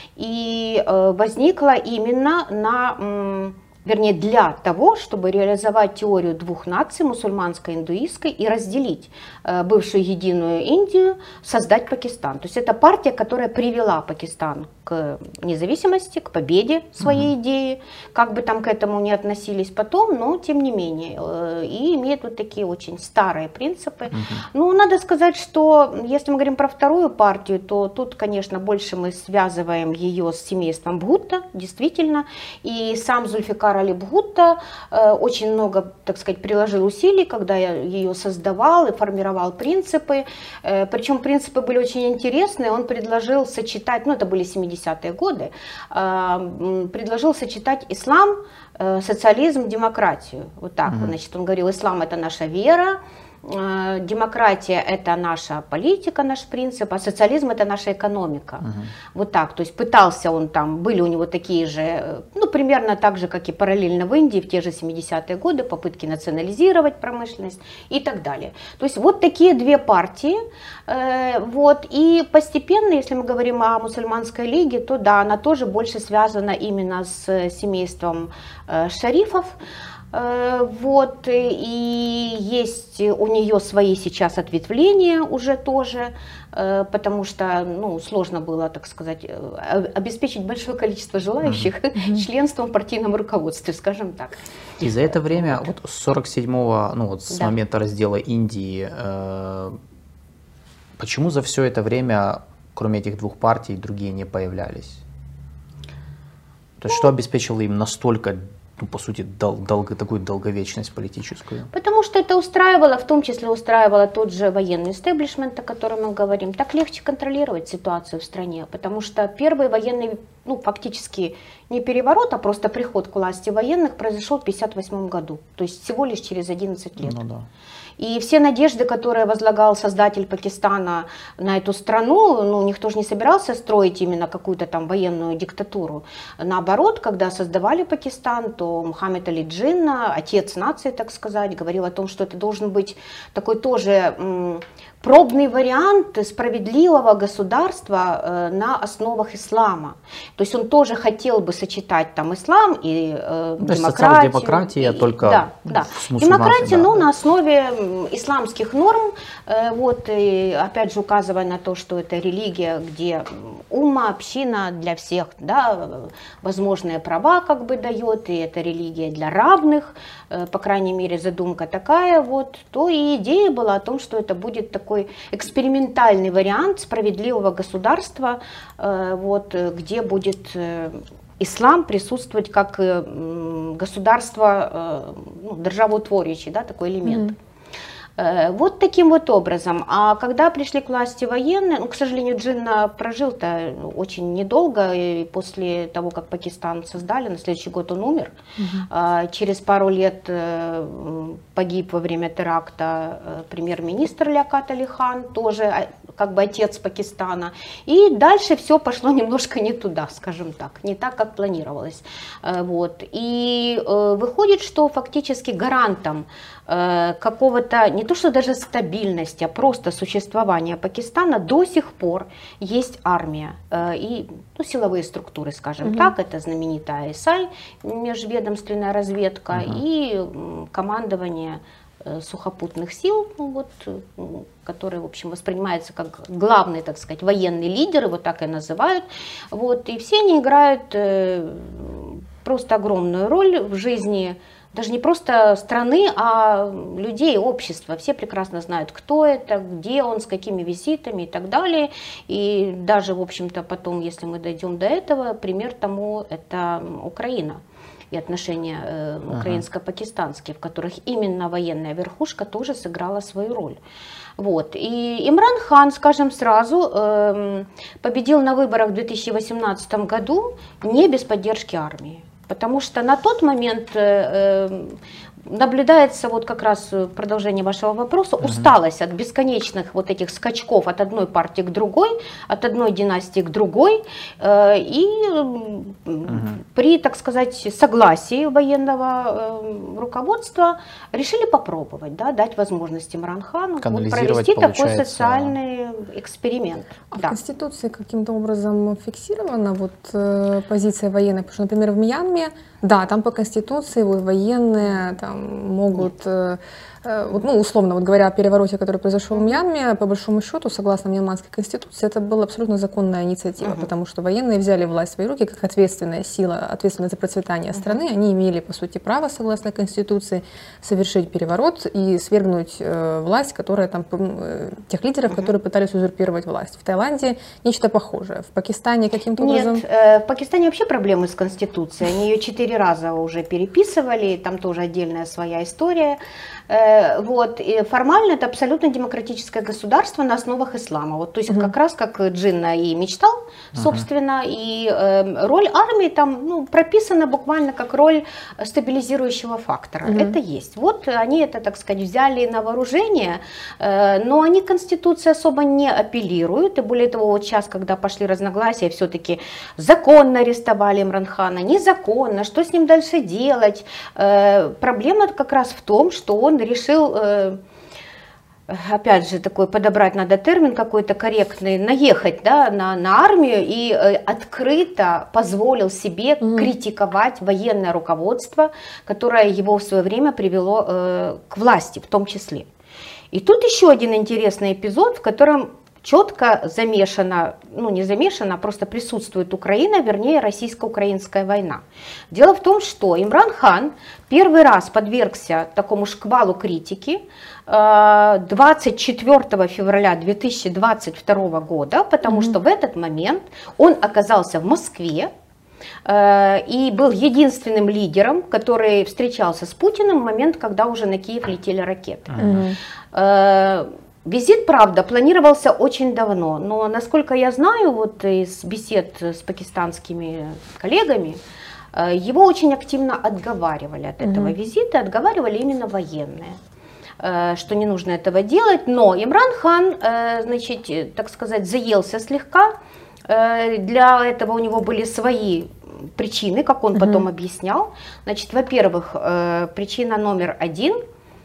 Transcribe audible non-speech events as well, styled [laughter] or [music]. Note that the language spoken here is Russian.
И э, возникла именно на вернее для того, чтобы реализовать теорию двух наций, мусульманской и индуистской, и разделить э, бывшую единую Индию, создать Пакистан. То есть это партия, которая привела Пакистан к независимости, к победе своей угу. идеи, как бы там к этому не относились потом, но тем не менее, э, и имеет вот такие очень старые принципы. Угу. Ну, надо сказать, что если мы говорим про вторую партию, то тут, конечно, больше мы связываем ее с семейством Бхутта, действительно, и сам Зульфикар Ильфар Алибгутта э, очень много, так сказать, приложил усилий, когда я ее создавал и формировал принципы. Э, Причем принципы были очень интересные. Он предложил сочетать, ну это были 70-е годы, э, предложил сочетать ислам, социализм, демократию. Вот так. Mm-hmm. Значит, он говорил, ислам это наша вера, демократия это наша политика, наш принцип, а социализм это наша экономика. Угу. Вот так. То есть пытался он там, были у него такие же, э, ну примерно так же, как и параллельно в Индии в те же 70-е годы, попытки национализировать промышленность и так далее. То есть вот такие две партии. Э, вот, и постепенно, если мы говорим о мусульманской лиге, то да, она тоже больше связана именно с семейством шарифов. Э, вот, и есть у нее свои сейчас ответвления уже тоже, э, потому что ну, сложно было, так сказать, э, обеспечить большое количество желающих mm-hmm. [laughs] членством в партийном руководстве, скажем так. И за это время, вот с 47-го, ну вот с да. момента раздела Индии, почему за все это время, кроме этих двух партий, другие не появлялись? То есть, что обеспечило им настолько ну, по сути, дол, долго, такую долговечность политическую? Потому что это устраивало, в том числе устраивало тот же военный истеблишмент, о котором мы говорим. Так легче контролировать ситуацию в стране, потому что первый военный, ну, фактически не переворот, а просто приход к власти военных произошел в 1958 году, то есть всего лишь через 11 лет. Ну, да. И все надежды, которые возлагал создатель Пакистана на эту страну, ну, никто же не собирался строить именно какую-то там военную диктатуру. Наоборот, когда создавали Пакистан, то Мухаммед Али Джинна, отец нации, так сказать, говорил о том, что это должен быть такой тоже пробный вариант справедливого государства э, на основах ислама. То есть он тоже хотел бы сочетать там ислам и э, То демократию. демократия и, только да, да. Демократия, да, да. на основе исламских норм, э, вот, и опять же указывая на то, что это религия, где ума, община для всех, да, возможные права как бы дает, и это религия для равных, э, по крайней мере задумка такая вот, то и идея была о том, что это будет такой такой экспериментальный вариант справедливого государства, вот, где будет ислам присутствовать как государство, ну, державоутворящий, да, такой элемент. Mm-hmm. Э, вот таким вот образом. А когда пришли к власти военные, ну, к сожалению, Джинна прожил-то очень недолго, и после того, как Пакистан создали, на следующий год он умер. Угу. Через пару лет э, погиб во время теракта э, премьер-министр Лякат Алихан, тоже а, как бы отец Пакистана. И дальше все пошло [laughs] немножко не туда, скажем так, не так, как планировалось. Вот. И выходит, что фактически гарантом какого-то, не то что даже стабильности, а просто существования Пакистана до сих пор есть армия э, и ну, силовые структуры, скажем угу. так, это знаменитая ИСАЙ, межведомственная разведка угу. и командование э, сухопутных сил, ну, вот, которые, в общем, воспринимаются как главные, так сказать, военные лидеры, вот так и называют. Вот, и все они играют э, просто огромную роль в жизни даже не просто страны, а людей, общества. Все прекрасно знают, кто это, где он, с какими визитами и так далее. И даже, в общем-то, потом, если мы дойдем до этого, пример тому это Украина и отношения э, украинско-пакистанские, в которых именно военная верхушка тоже сыграла свою роль. Вот. И Имран Хан, скажем сразу, э, победил на выборах в 2018 году не без поддержки армии. Потому что на тот момент э, э, наблюдается вот как раз продолжение вашего вопроса, угу. усталость от бесконечных вот этих скачков от одной партии к другой, от одной династии к другой, э, и угу. при, так сказать, согласии военного э, руководства решили попробовать, да, дать возможность Имранхану вот, провести такой социальный эксперимент. А да. в Конституции каким-то образом фиксирована вот э, позиция военной, потому что, например, в Мьянме да, там по Конституции военные там, могут. Э, ну, условно, вот говоря о перевороте, который произошел в Мьянме, по большому счету, согласно Мьянманской конституции, это была абсолютно законная инициатива, uh-huh. потому что военные взяли власть в свои руки как ответственная сила, ответственная за процветание uh-huh. страны. Они имели, по сути, право, согласно конституции, совершить переворот и свергнуть э, власть, которая там, э, тех лидеров, uh-huh. которые пытались узурпировать власть. В Таиланде нечто похожее. В Пакистане каким-то образом... Нет, э, в Пакистане вообще проблемы с конституцией. Они ее четыре раза уже переписывали, там тоже отдельная своя история. Э, вот, и формально это абсолютно демократическое государство на основах ислама. Вот, то есть угу. как раз как Джинна и мечтал, собственно, угу. и э, роль армии там ну, прописана буквально как роль стабилизирующего фактора. Угу. Это есть. Вот они это, так сказать, взяли на вооружение, э, но они Конституции особо не апеллируют. И более того, вот сейчас, когда пошли разногласия, все-таки законно арестовали Имранхана, незаконно, что с ним дальше делать. Э, проблема как раз в том, что он решил, э, опять же, такой подобрать надо термин какой-то корректный, наехать да, на, на армию и э, открыто позволил себе mm. критиковать военное руководство, которое его в свое время привело э, к власти в том числе. И тут еще один интересный эпизод, в котором четко замешана, ну не замешана, а просто присутствует Украина, вернее российско-украинская война. Дело в том, что Имран Хан первый раз подвергся такому шквалу критики 24 э, февраля 2022 года, потому mm-hmm. что в этот момент он оказался в Москве, э, и был единственным лидером, который встречался с Путиным в момент, когда уже на Киев летели ракеты. Mm-hmm. Визит, правда, планировался очень давно, но, насколько я знаю, вот из бесед с пакистанскими коллегами, э, его очень активно отговаривали от этого угу. визита, отговаривали именно военные э, что не нужно этого делать, но Имран Хан, э, значит, так сказать, заелся слегка, для этого у него были свои причины, как он потом объяснял. Значит, во-первых, причина номер один –